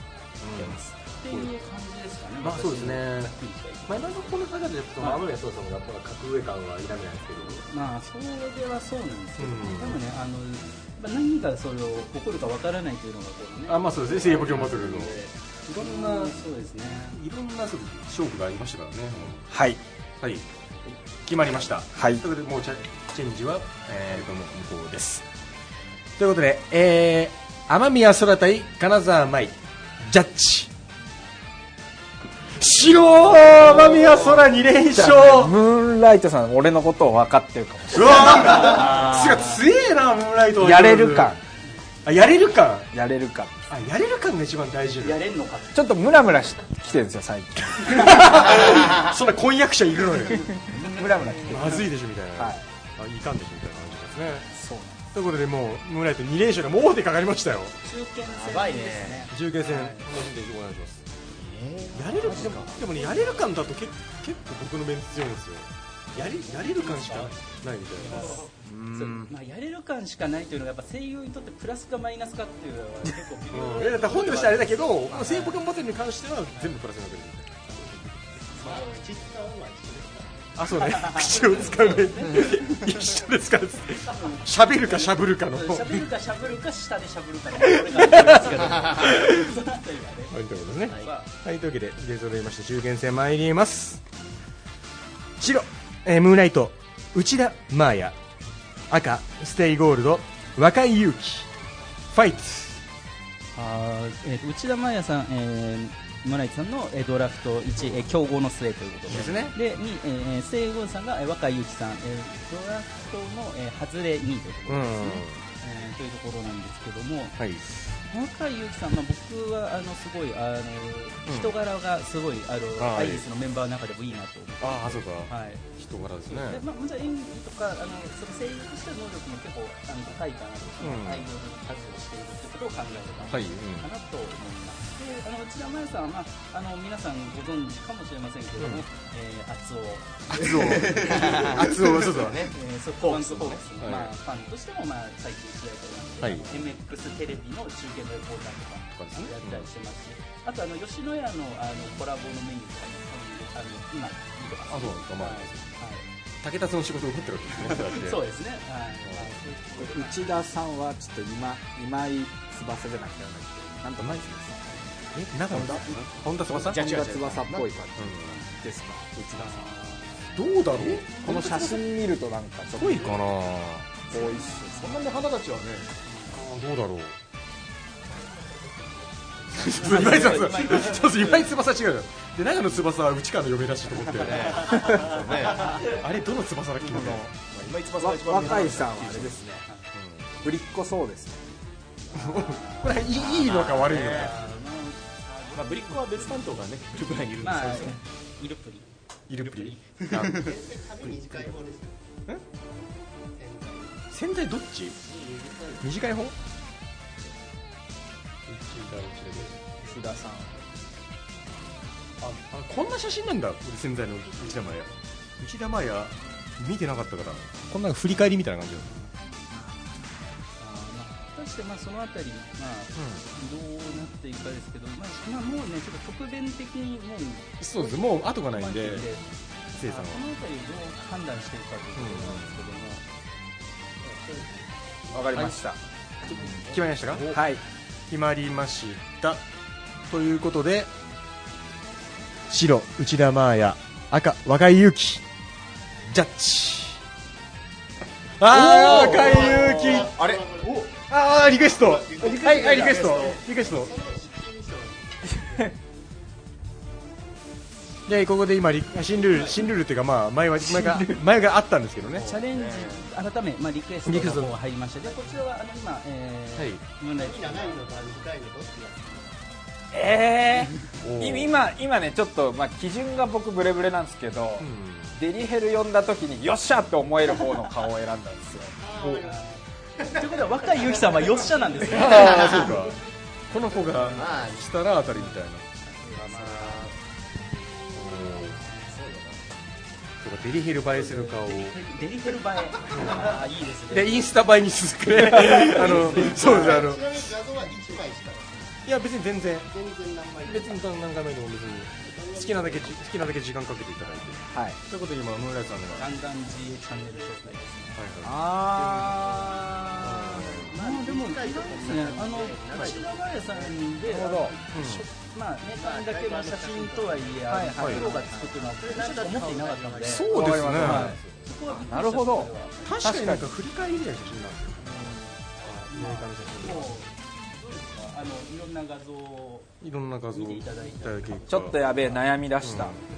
てます。っていう感じですかね。まあ、そうですね私まあ、今の。のこの中で、その、アムネそうさんも、やっぱ、格上感は否めないですまあそれではそうなんですけど、うんでもねあの、まあ、何がそれを起こるかわからないというのがこうけねど。あ、まあ、そうですね、聖母教バトルの。いいろろんんな、ないそうですねろんな、そう勝負がありましたからね。はいはい。決まりました。はいということで、もうチャ、チェンジは、えーと、もう向こうです。ということで、えー、雨宮空対金沢舞、ジャッジ。白雨宮空2連勝ムーンライトさん俺のことを分かってるかもしうわーつが強えなムーンライトれはないやれる感あやれる感やれる感あやれる感が一番大事やれんのかちょっとムラムラしてきてるんですよ最近そんな婚約者いる のよムラムラきてるまずいでしょみたいな、はいあいかんでしょみたいな感じですねそうなんですということでもうムーンライト2連勝でもう大手かかりましたよ中堅戦ですね中継戦楽しんでいお願いしますやれるでもでもねやれる感だとけ結構僕のメンツ強いんですよやれやれる感しかないみたいなそうまあ、やれる感しかないというのがやっぱ声優にとってプラスかマイナスかっていうのは結構うん微いや妙だから本人としてあれだけど、この聖ポケモンバトルに関しては全部プラスになってるあ、そうね。口を使うね。一緒ですから。喋るか喋るかの。しゃべるかしゃぶるか下でしゃぶるかのこれがありますけどそのあたりはねはい、ということですね。はい、というわけで、出揃いました中堅戦参ります。白、えームーンライト、内田マーヤ。赤、ステイゴールド、若井勇気。ファイツ。はい、えー、内田真也さん、えー、村井さんの、えー、ドラフト1、えー、競合の末ということでですねで2、えーえー、西郷さんが、えー、若井由紀さん、えー、ドラフトの、えー、外れ2位というところですね、えーというところなんですけどもはい。若井由紀さん、まあ、僕はあのすごいあの人柄がすごいあの、あーアイリスのメンバーの中でもいいなと思っああ、そうか。て。はい人柄ですでまあ、もちろん演技とかあのその声優としての能力も結構あの高いかなと、そのうんアイドル活動をしているということを考えてたんではい。うんかなと思います。で、あの内田真礼さんは、まあ、あの皆さんご存知かもしれませんけれども、えー、厚尾、熱を、熱を、そうそう。ね、えー、ソフトバンクホークスの、はいまあファンとしてもまあ最近知られておりまして、MX テレビの中継のレポーターとかあのやったりしてますし、あとあの吉野家のあのコラボのメニューとかにあの今見てます。あそうなんですかまあはい。はい竹達の仕事を奪ってるわけですねだってそうですね。はい。内田さんはちょっと今今井翼じゃなくてなんだっけなんと前翼え中の本田翼本田翼っぽい感じですか内田さんどうだろうこの写真見るとなんかちょっとぽいかな多いっすそんなに花たちはねどうだろう 今井翼そうそう今井翼違うよで長野翼は内川の嫁らしいと思 ってあれどの翼だっけみたいな今一番わ最初若いさんはあれですねぶりっ子そうですねこれいいいいのか悪いのかまあ、ブリッコは別担当がねグループ内にいるんですまけどあ、イルプリ。いるプリ短い方です洗剤どっち短い方内田さんああこんな写真なんだ俺洗剤の内田真也内田真也見てなかったからこんな振り返りみたいな感じだあーまあ果たしてまあそのあたり、まあ、どうなっていくかですけど、まあ、まあもうね、ちょっと特弁的にもう、そうですもう後がないんでそせいのさんあはたりをどう判断していくかということなんですけども、わかりました決まりましたかはい決まりましたということで白内田真也赤若井祐希ジャッジあー若井祐希あれああリクエストはいはいリクエストリ クエストでここで今リ新ルール新ルールっていうかまあ前は前が前があったんですけどねチャレンジ、改め、まあ、リクエスリクエストトの方が入りました、でこちらはあの今、えーはいムーンライト長いのと短いのどっちがえおえー今今ねちょっとまあ基準が僕ブレブレなんですけどうんデリヘル呼んだ時によっしゃって思える方の顔を選んだんですよということは、若いゆきさんはよっしゃなん ですね。ああそうかこの子が来たら当たりみたいなおーそうかデリヘル映えする顔デリヘル映え、ああ、いいですね。でインスタ映えにするね あのそうですあのちなみに画像は1枚しかいや別に全然全然何枚別に何回目でも別に好きなだけじ好きなだけ時間かけていただいてはいということで今ムーンライトさんがガンガン GA チャンネル紹介ですね。はあまあでも意外ですね。あの内田真礼さんで、なるほどしょまあね、あれだけの写真とはいえ、あのプロが作ってるのは、これちょっと思っていなかったので、いそうですねあなるほど確かになんか振り返りみたいな写真なんですよあのいろんな画像をいろんな画像を見ていただいたいただけちょっとこやべえ悩み出したう